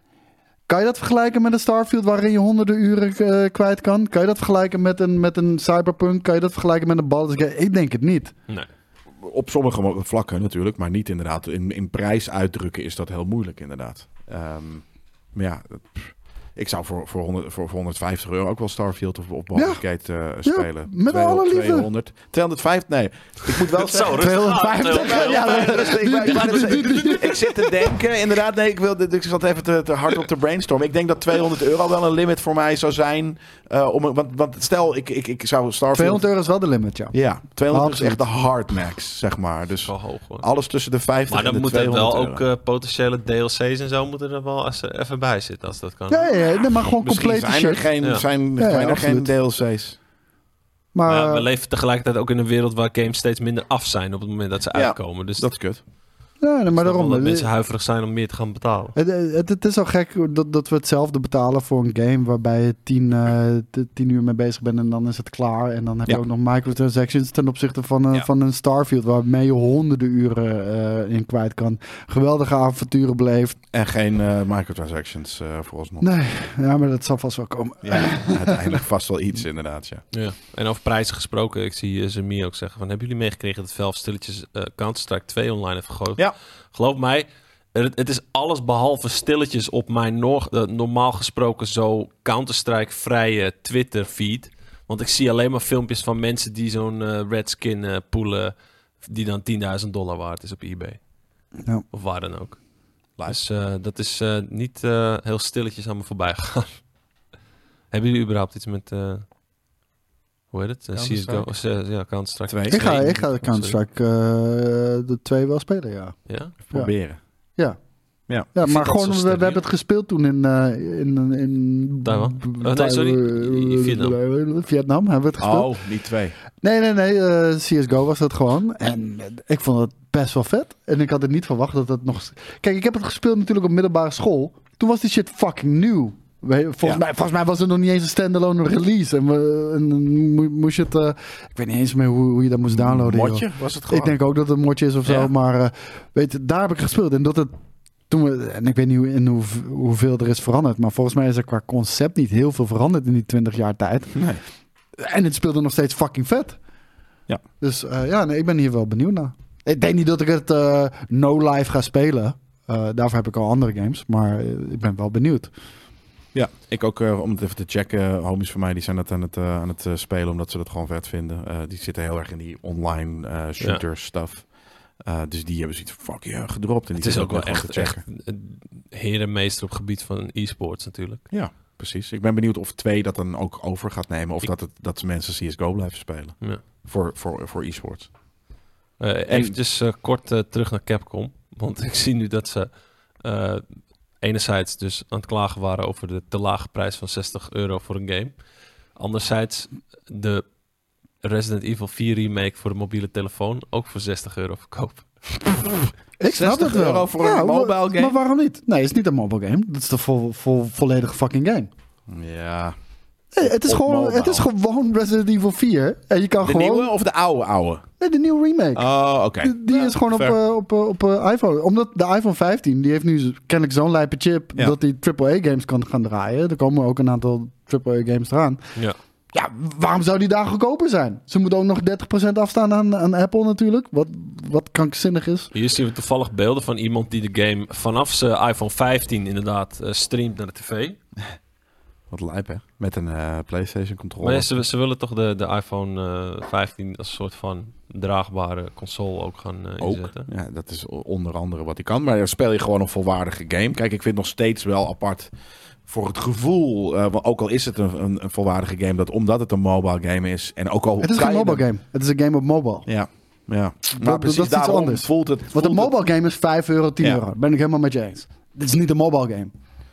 Kan je dat vergelijken met een Starfield waarin je honderden uren eh, kwijt kan? Kan je dat vergelijken met een, met een Cyberpunk? Kan je dat vergelijken met een Baldur's Gate? Ik denk het niet. Nee. Op sommige mo- vlakken natuurlijk, maar niet inderdaad. In, in prijs uitdrukken is dat heel moeilijk inderdaad. Ehm, maar ja, dat- pff. Ik zou voor, voor, 100, voor, voor 150 euro ook wel Starfield of, of Baldur's Gate eh, spelen. met alle liefde. 200. 250, nee. Ik moet wel Dat zeggen... zou rustig 250. gaan, Ja, maar 250. dat is- ik- ik- ik- ik- Ik zit te denken, inderdaad, nee, ik, wil, dit- ik zat even te, te hard op te brainstormen. Ik denk dat 200 euro wel een limit voor mij zou zijn. eh, om, een- want, want stel, ik, ik, ik zou Starfield... 200 euro is wel de limit, ja. Ja, 200 is Absoluut. echt de hard max, zeg maar. is Dus wel hoog hoor. alles tussen de 50 Maar en de dan moeten er 200 wel euro. ook eh, potentiële DLC's en zo moeten er wel eens, eh, even bij zitten als dat kan. Ja, ja, ja, nee, maar gewoon Misschien complete zijn er, shit. geen, Ja. zijn, Ja, ja, zijn er geen absoluut. DLC's. Maar, Maar ja, we leven tegelijkertijd ook in een wereld waar games steeds minder af zijn op het moment dat ze Ja, uitkomen. Dus Dat is kut. ja, nee, daarom maar daarom. dat eh, mensen huiverig zijn om meer te gaan betalen. Het, het, het is al gek dat, dat we hetzelfde betalen voor een game waarbij je tien, eh, t- tien uur mee bezig bent en dan is het klaar. En dan heb je Ja. ook nog microtransactions ten opzichte van, een- Ja. van een Starfield waarmee je honderden uren eh, in kwijt kan. Geweldige avonturen beleefd. En geen eh, microtransactions eh vooralsnog. Nee, ja, maar dat zal vast wel komen. Ja, uiteindelijk vast wel iets inderdaad, ja. Ja. En over prijzen gesproken, ik zie Zemi Samir ook zeggen van... Hebben jullie meegekregen dat Valve stilletjes eh, Counter-Strike 2 online heeft gegooid? Ja. Geloof mij, het, het is alles behalve stilletjes op mijn noor- eh, normaal gesproken zo Counter-Strike vrije Twitter feed. Want ik zie alleen maar filmpjes van mensen die zo'n eh, red skin eh, poelen... die dan 10.000 dollar waard is op eBay. Ja. Of waar dan ook. Live. Dus eh, dat is eh, niet eh, heel stilletjes aan me voorbij gegaan. Hebben jullie überhaupt iets met... eh, hoe heet het? Eh, CSGO? Counter-Strike? Eh, ja, Counter-Strike. Twee. Ik ga, Twee. ik ga de Counter-Strike eh, de twee wel spelen, ja. Ja? Proberen. Ja, vind maar dat gewoon, zo we, we stabiel. hebben het gespeeld toen in... eh, in, in Taiwan? Oh, nee, sorry. In Vietnam. Vietnam hebben we het gespeeld. Oh, niet twee. Nee, nee, nee. eh, CSGO was dat gewoon. En eh, ik vond het best wel vet. En ik had het niet verwacht dat het nog... Kijk, ik heb het gespeeld natuurlijk op middelbare school. Toen was die shit fucking nieuw. We- Volgens, Ja. mij, volgens mij was het nog niet eens een standalone release. En, we, en dan moe- moest je het... eh, ik weet niet eens meer hoe, hoe je dat moest downloaden. Oh, joh. Motje was het Ik gewoon. denk ook dat het een motje is of zo. Ja. Maar eh, weet je, daar heb ik gespeeld. En dat het toen we, en ik weet niet hoe, in hoe, hoeveel er is veranderd. Maar volgens mij is er qua concept niet heel veel veranderd in die 20 jaar tijd. Nee. En het speelde nog steeds fucking vet. Ja. Dus eh, ja, nee, ik ben hier wel benieuwd naar. Ik denk niet dat ik het eh, no live ga spelen. Eh, daarvoor heb ik al andere games. Maar eh, ik ben wel benieuwd. Ja, ik ook eh, om het even te checken. Homies van mij die zijn dat aan het, eh, aan het eh, spelen omdat ze dat gewoon vet vinden. Eh, die zitten heel erg in die online eh, shooter stuff. Eh, dus die hebben zoiets van fuck yeah, gedropt. En die Het is zitten ook wel gewoon echt, te checken. echt een herenmeester op het gebied van e-sports natuurlijk. Precies. Ik ben benieuwd of twee dat dan ook over gaat nemen. Of Ik- dat, het, dat mensen CSGO blijven spelen. Ja. Voor, voor, voor e-sports. Eh eventjes eh, kort eh, terug naar Capcom. Want ik zie nu dat ze eh, enerzijds dus aan het klagen waren over de te lage prijs van 60 euro voor een game. Anderzijds eh, de Resident Evil 4 remake voor de mobiele telefoon ook voor 60 euro verkopen. Ik 60 snap het wel. euro voor een wa- mobile game? Maar waarom niet? Nee, het is niet een mobile game. Dat is de vol, vol, volledige fucking game. Ja. Hey, het, is Op gewoon, mobile. het is gewoon Resident Evil 4. En je kan De gewoon. nieuwe of de oude oude? Nee, de nieuwe remake. Oh, oké. Die, die Ja, is gewoon op, fair. eh, op, eh, op eh, iPhone. Omdat de iPhone 15, die heeft nu z- kennelijk zo'n lijpe chip... Ja. dat die AAA-games kan gaan draaien. Er komen ook een aantal AAA-games eraan. Ja. Ja, waarom zou die daar goedkoper zijn? Ze moeten ook nog 30% afstaan aan, aan Apple natuurlijk. Wat, wat krankzinnig is. Hier zien we toevallig beelden van iemand die de game vanaf zijn iPhone 15 inderdaad eh, streamt naar de tv. Wat lijp, hè? Met een eh, PlayStation Maar controller. ja, ze, ze willen toch de, de iPhone eh, 15 als soort van draagbare console ook gaan eh, ook. inzetten. Ja, dat is o- onder andere wat hij kan. Maar dan speel je gewoon een volwaardige game. Kijk, ik vind het nog steeds wel apart voor het gevoel. eh, want ook al is het een, een, een volwaardige game, dat omdat het een mobile game is. En ook al Het is kan geen je mobile hem- game. Het is een game op mobile. Ja, ja. dat Maar is precies iets daarom anders. voelt het... Want voelt een mobile game is 5 euro, 10 Ja. euro. Ben ik helemaal met je eens. Dit is niet een mobile game.